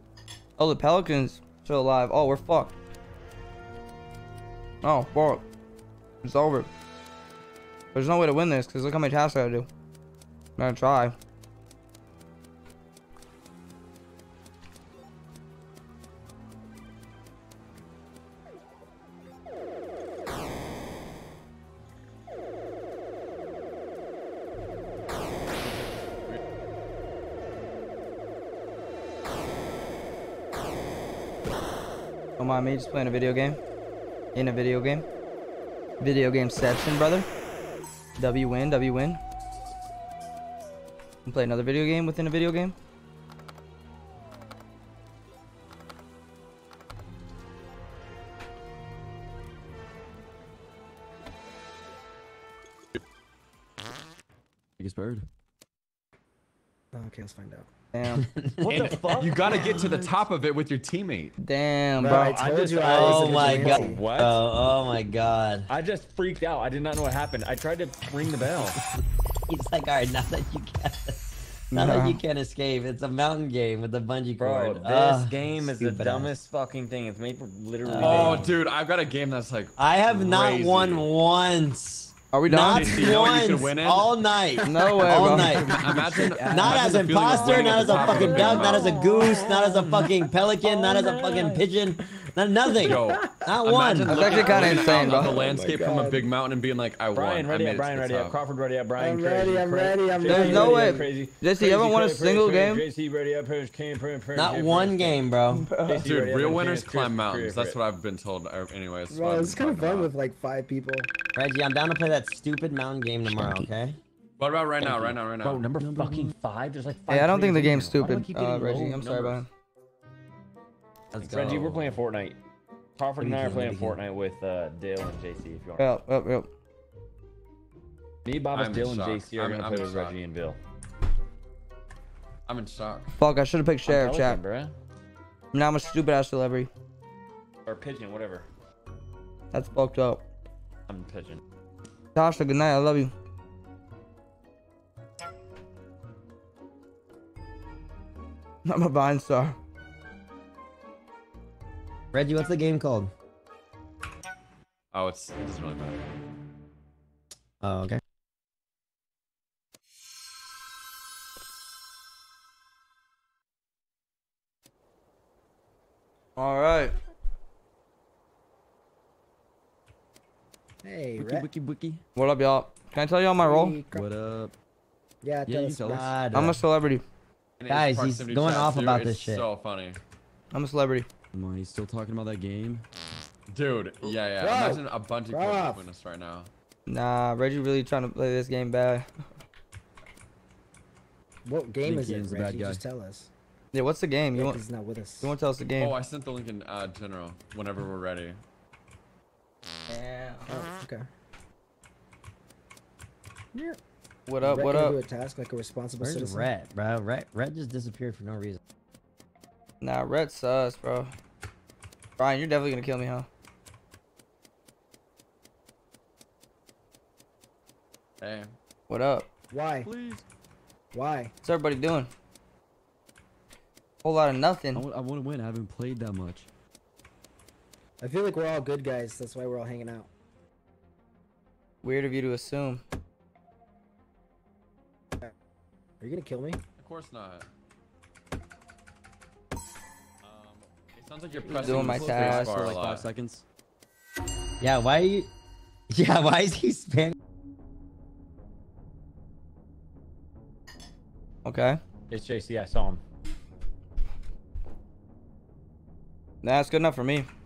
Oh, the Pelicans still alive. Oh, we're fucked. Oh, fuck. It's over. There's no way to win this, because look how many tasks I gotta do. I'm gonna try. Don't mind me just playing a video game. In a video game. Video game section, brother. W win, W win. And play another video game within a video game. Biggest bird. Okay, let's find out. Damn. What the fuck? You got to get to the top of it with your teammate. Damn, Bro, bro. I told just- you I Oh my god. What? Oh, oh my god. I just freaked out. I did not know what happened. I tried to ring the bell. He's like, all right, now that you can, now Nah. that you can escape, it's a mountain game with a bungee Bro, cord. this Ah, game is the stupid ass. dumbest fucking thing. It's made for literally. Oh, babies. dude, I've got a game that's like. I have not won once. Are we Not done? Do you know you once win in? all night. No way, all bro. night. Imagine. Not imagine as the imposter, not as a fucking duck, not as a goose, not as a fucking pelican, not as a fucking oh, pigeon, not nothing. Yo, Not one. Imagine That's actually kinda insane, bro. on The Oh landscape from a big mountain and being like, I won. Brian, I ready made up. Brian, ready up. Crawford, ready up. Brian, I'm crazy, ready, I'm crazy. ready, I'm JC, ready. There's no way. Crazy. Jesse, you haven't won a single game? JC, ready up. Not one game, bro. Dude, real winners climb mountains. That's what I've been told. uh, Anyways, that's what Bro, I've it's been kind of fun with like five people. Reggie, I'm down to play that stupid mountain game tomorrow, okay? What about right now? Right now? Right Bro, now? number fucking five. There's like five. Hey, I don't think the game's in here. Why do I stupid, keep uh, Reggie. I'm sorry, numbers? Brian. Let's Reggie, we're playing Fortnite. Crawford and I are playing Fortnite with uh, Dale and JC. If you want. Yep, yep, yep. Me, Bobbus, Dale, and JC are I'm, gonna play with. Reggie and Bill. I'm in shock. Fuck! I should have picked Sheriff Chat. Now I'm a stupid ass celebrity. Or pigeon, whatever. That's fucked up. I'm pigeon. Tasha, good night. I love you. I'm a Vine star. Reggie, what's the game called? Oh, it's it doesn't really matter. Oh, okay. All right. Hey, Wiki, wiki, wiki. What up, y'all? Can I tell y'all my role? What up? Yeah, Yeah, tell you us. tell us. I'm uh, a celebrity. Guys, he's going off about this shit. So funny, I'm a celebrity. Come on, he's still talking about that game. dude. Yeah, yeah. Bro, Imagine a bungee cord bro. between us right now. Nah, Reggie really trying to play this game bad. What game is it, Ian's bad Reggie? guy. Just tell us. Yeah, what's the game? You Yeah, want? 'cause he's not with us. You want to tell us the game? Oh, I sent the link in uh, general. Whenever we're ready. yeah. Oh, okay. Yeah. What up? Rhett What gonna up? Do a task like a responsible Where's citizen. Rhett, bro? Rhett, Rhett just disappeared for no reason. Nah, Red sus, bro. Brian, you're definitely gonna kill me, huh? Hey. What up? Why? Please. Why? What's everybody doing? Whole lot of I nothing. want, I want to win. I haven't played that much. I feel like we're all good guys. That's why we're all hanging out. Weird of you to assume. Are you gonna kill me? Of course not. Sounds like you're pressing doing my the task. for bar a like five seconds. Yeah, why are you? Yeah, why is he spamming? Okay. It's JC. I saw him. Nah, it's good enough for me.